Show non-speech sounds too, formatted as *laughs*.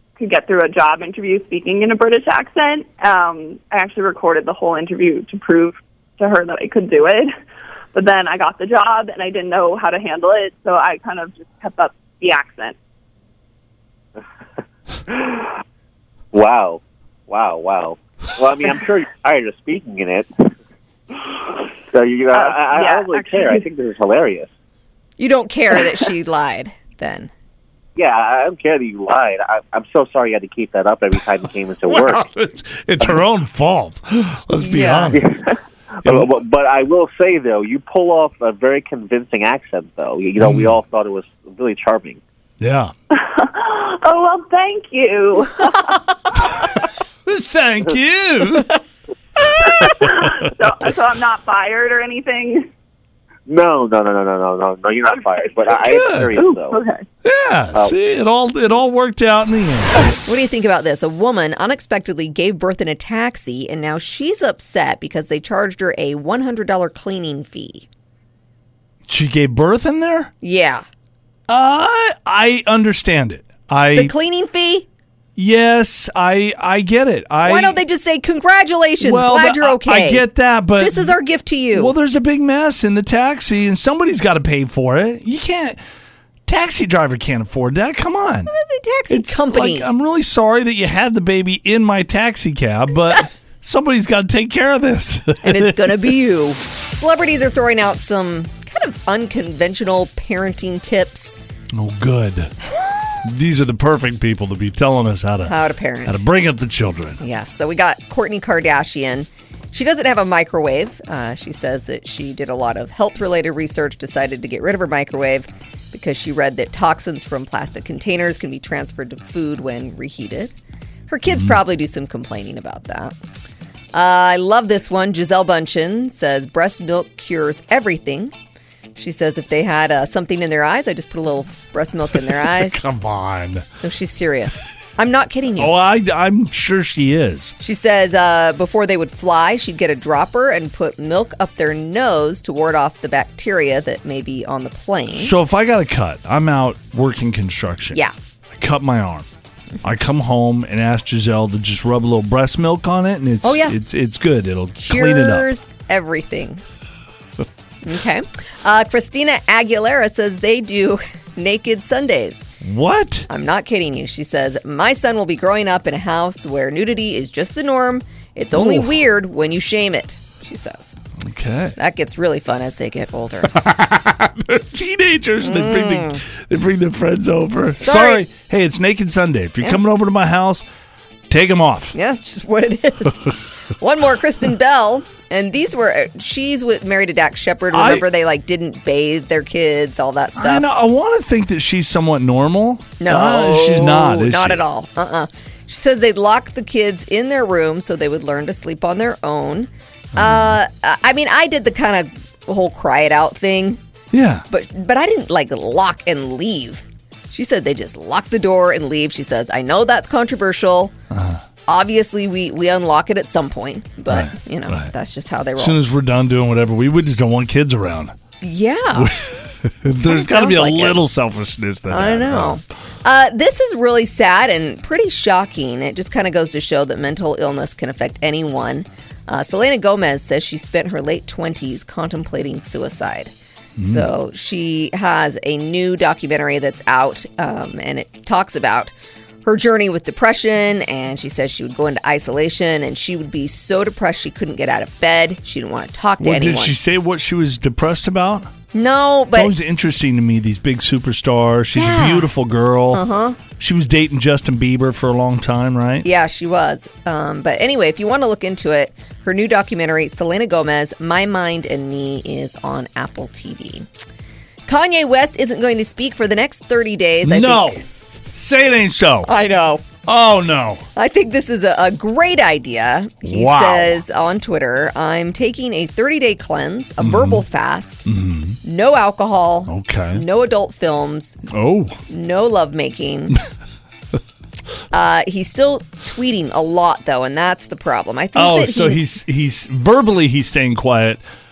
could get through a job interview speaking in a British accent. Um, I actually recorded the whole interview to prove to her that I could do it. But then I got the job and I didn't know how to handle it, so I kind of just kept up the accent. Wow, wow, wow. Well, I mean, I'm sure you're tired of speaking in it. *laughs* So you, uh, I, I yeah, don't really care. I actually- think this is hilarious. You don't care that she lied then. Yeah, I don't care that you lied. I, I'm so sorry you had to *laughs* keep that up every time you came into work. Wow, it's, it's her own fault. *gasps* Let's be Yeah. honest. Uh, but, but I will say though, you pull off a very convincing accent. Though you know, we all thought it was really charming. *laughs* Yeah. Oh, well, thank you. Thank *laughs* you. so, so I'm not fired or anything. No, no, no, no, no, no, no, no. You're not fired. But I, I am serious though. Okay. Yeah. Oh. See, it all it all worked out in the end. What do you think about this? A woman unexpectedly gave birth in a taxi, and now she's upset because they charged her a $100 cleaning fee. She gave birth in there. Yeah. Uh, I understand it. I The cleaning fee? yes, I I get it. I Why don't they just say, Congratulations, Well, glad the- you're I- okay? I get that, but This is our gift to you. Well, there's a big mess in the taxi, and somebody's got to pay for it. You can't. Taxi driver can't afford that. Come on. the taxi company. Like, I'm really sorry that you had the baby in my taxi cab, *laughs* but somebody's got to take care of this. *laughs* and it's gonna be you. Celebrities are throwing out some kind of unconventional parenting tips oh, good. These are the perfect people to be telling us how to how to parent. how to bring up the children. Yes. So we got Courtney Kardashian. She doesn't have a microwave. Uh, she says that she did a lot of health related research, decided to get rid of her microwave because she read that toxins from plastic containers can be transferred to food when reheated. Her kids probably do some complaining about that. Uh, I love this one. Giselle Bundchen says breast milk cures everything. She says if they had uh, something in their eyes, I just put a little breast milk in their eyes. Come on. No, she's serious. I'm not kidding you. Oh, I, I'm sure she is. She says uh, before they would fly, she'd get a dropper and put milk up their nose to ward off the bacteria that may be on the plane. So if I got a cut, I'm out working construction. Yeah. I cut my arm. I come home and ask Giselle to just rub a little breast milk on it, and it's Oh, yeah. it's it's good. It'll clean it up. Cures everything. *laughs* Okay. Uh, Christina Aguilera says they do *laughs* naked Sundays. What? I'm not kidding you. She says, My son will be growing up in a house where nudity is just the norm. It's only Ooh. weird when you shame it, she says. Okay. That gets really fun as they get older. *laughs* Teenagers. They bring the, they bring their friends over. Mm. Sorry. Hey, it's Naked Sunday. If you're coming over to my house, take them off. Yeah, it's just what *laughs* it is. One more, Kristen Bell, and these were uh, she's with married to Dax Shepard. I- Remember, they like didn't bathe their kids, all that stuff. And I, want to think that she's somewhat normal. No, Uh, she's not. Is not she? at all. Uh uh She says they locked the kids in their room so they would learn to sleep on their own. Mm-hmm. Uh, I I mean, I did the kind of whole cry it out thing, Yeah. but but I didn't like lock and leave. She said they just lock the door and leave. She says, I know that's controversial. Obviously, we we unlock it at some point, but Uh-huh. Right, you know right. that's just how they roll. As soon as we're done doing whatever, we, we just don't want kids around. *laughs* yeah, There's got to be a sounds like it. little selfishness. That I know. Uh, this is really sad and pretty shocking. It just kind of goes to show that mental illness can affect anyone. Uh, Selena Gomez says she spent her late 20s contemplating suicide. Hmm. So she has a new documentary that's out um, and it talks about her journey with depression. And she says she would go into isolation and she would be so depressed she couldn't get out of bed. She didn't want to talk to What, did anyone. she say what she was depressed about? no, It's but always interesting to me, these big superstars. She's Yeah. a beautiful girl. Uh-huh. She was dating Justin Bieber for a long time, right? Yeah, she was. Um, but anyway, if you want to look into it, her new documentary, Selena Gomez, My Mind and Me, is on Apple TV. Kanye West isn't going to speak for the next 30 days. I no. Think, Say it ain't so. I know. Oh, no. I think this is a, a great idea. He Wow. says on Twitter, I'm taking a 30 day cleanse, Mm-hmm. a verbal fast, no alcohol, Okay. no adult films, Oh. *laughs* no lovemaking. uh, he's still tweeting a lot though, and that's the problem. I think. Oh, that so he- he's he's verbally he's staying quiet,